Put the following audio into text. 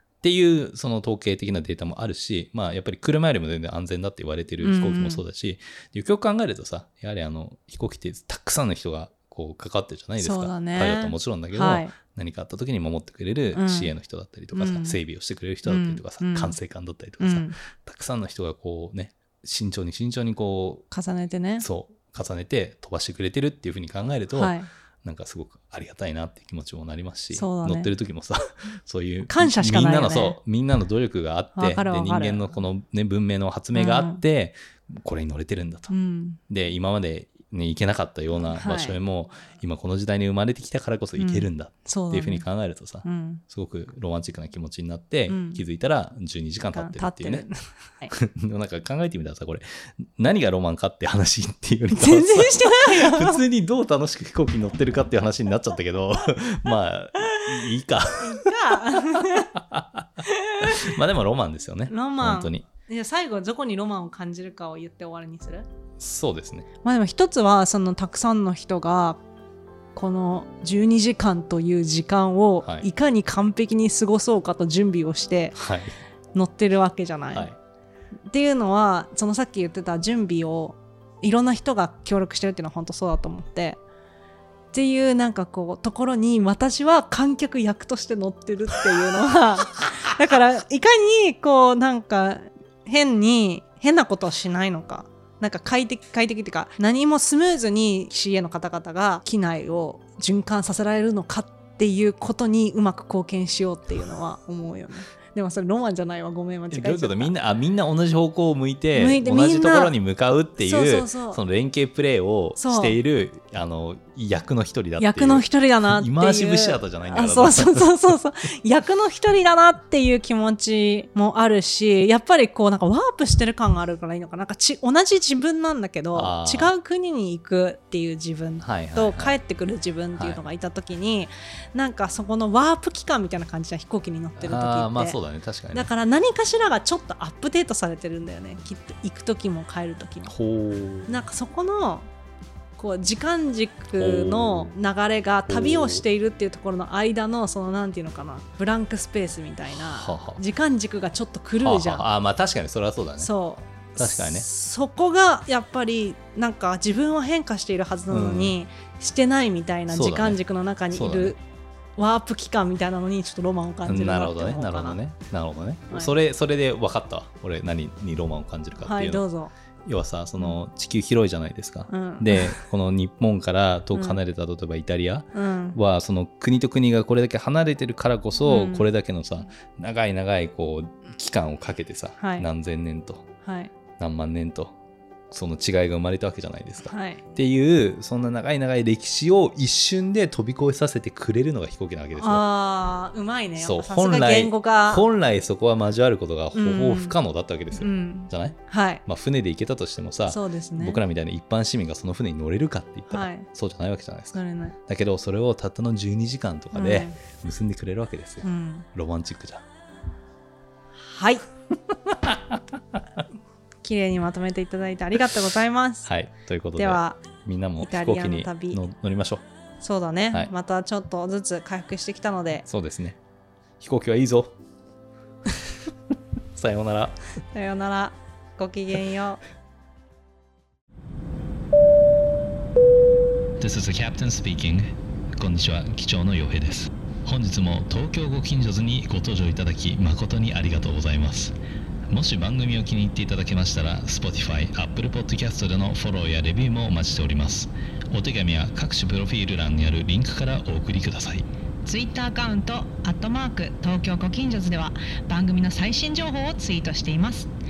ていう、その統計的なデータもあるし、まあ、やっぱり車よりも全然安全だって言われてる飛行機もそうだし、よくよく考えるとさ、やはりあの、飛行機ってたくさんの人が、こう、かかってるじゃないですそうか。だねパイロットももちろんだけど、はい何かあった時に守ってくれるうん CA の人だったりとかさ、うん整備をしてくれる人だったりとかさ、うん管制官だったりとうかさ、ん、たくさんの人がこうね、慎重に慎重にこ重ねてねう、そう、重ねて飛ばしてくれてるっていうふうに考えると、はい、なんかすごくありがたいなって気持ちもなりますし、そうだね乗ってる時もさ、 そういう 感謝しかないよみねんなのそう、みんなの努力があって、わかでるわ人かる間のこの、ね、文明の発明があって、これに乗れてるんだと。うん、で、今まで、ね、行けなかったような場所へも、今この時代に生まれてきたからこそ行けるんだそっうだ、ていね、うふうに考えるとさ、うん、すごくロマンチックな気持ちになって、うん気づいたら12時間経ってるっていうね。立ってるでもなんか考えてみたらさ、これ、何がロマンかって話っていうよりかはさ全然してないよ普通にどう楽しく飛行機に乗ってるかっていう話になっちゃったけど、 まあ、いいか。 まあでもロマンですよね。 ロマン本当に。じゃあ最後どこにロマンを感じるかを言って終わりにするそうですね。まあでも一つはそのたくさんの人がこの12時間という時間をはいいかに完璧に過ごそうかと準備をしてはい。乗ってるわけじゃない。はい。っていうのはそのさっき言ってた準備をいろんな人が協力してるっていうのは本当そうだと思って。っていうなんかこうところに私は観客役として乗ってるっていうの はだからいかにこうなんか変に変なことをしないのかなんか快適快適っていうか何もスムーズに CA の方々が機内を循環させられるのかっていうことにうまく貢献しようっていうのは思うよねでもそれロマンじゃないわごめん間違ええちゃどうったいうことみんな、あ、みんな同じ方向を向いて、向いて同じみんとなころに向かうっていう、そうそうそうの連携プレーをしている、あの、役の一人だっていう役の一人だなっていうイマーシブシアターじゃないんだかあらそうそうそうそうそう役の一人だなっていう気持ちもあるしやっぱりこうなんかワープしてる感があるからいいのかななんかち同じ自分なんだけどあー違う国に行くっていう自分はいはいはとい帰ってくる自分っていうのがいた時に、なんかそこのワープ期間みたいな感じで飛行機に乗ってる時ってあーまあそうだね確かにねだから何かしらがちょっとアップデートされてるんだよねきっと行く時も帰る時も。ほうなんかそこのこう時間軸の流れがおー旅をしているっていうところの間のそのなんていうのかなブランクスペースみたいはなは時間軸がちょっと狂うじゃん。はあはあまあ確かにそれはそうだねそう確かにねそこがやっぱりなんか自分は変化しているはずなのに、してないみたいなそうだ時ね間軸の中にいそうだねるワープ期間みたいなのにちょっとロマンを感じるなるなっほてど思うねかななるほどねなるほどね、はいそれそれで分かったわ俺何にロマンを感じるかっはていいうの、どうぞ、要はさその地球広いじゃないですか、うん、でこの日本から遠く離れた、例えばイタリアうん、はその国と国がこれだけ離れてるからこそ、うんこれだけのさ長い長いこう期間をかけてさ、はい何千年とはい何万年とその違いが生まれたわけじゃないですか。はいっていうそんな長い長い歴史を一瞬で飛び越えさせてくれるのが飛行機なわけですよ。ああうまいねやっそうぱさすが本来言語が本来そこは交わることがほうぼん不可能だったわけですよ。うん、じゃない、はいまあ、船で行けたとしてもさ、そうですね僕らみたいな一般市民がその船に乗れるかって言ったら、はいそうじゃないわけじゃないですかそ。れねだけどそれをたったの12時間とかで結んでくれるわけですよ。うんうんロマンチックじゃん。はい 綺麗にまとめていただいてありがとうございます、はい。ということでではみんなもイ飛タ行リア機のに旅の乗りましょう。そうだね、はいまたちょっとずつ回復してきたのでそうですね。飛行機はいい ぞ。さようなら。さようならごきげんよう This is the captain speaking. こんにちは、機長の洋平です。本日も東京ご近所図にご登場いただき誠にありがとうございます。もし番組を気に入っていただけましたら、Spotify、Apple Podcast でのフォローやレビューもお待ちしております。お手紙は各種プロフィール欄にあるリンクからお送りください。 ツイッターアカウント「アットマーク東京ご近所図」では番組の最新情報をツイートしています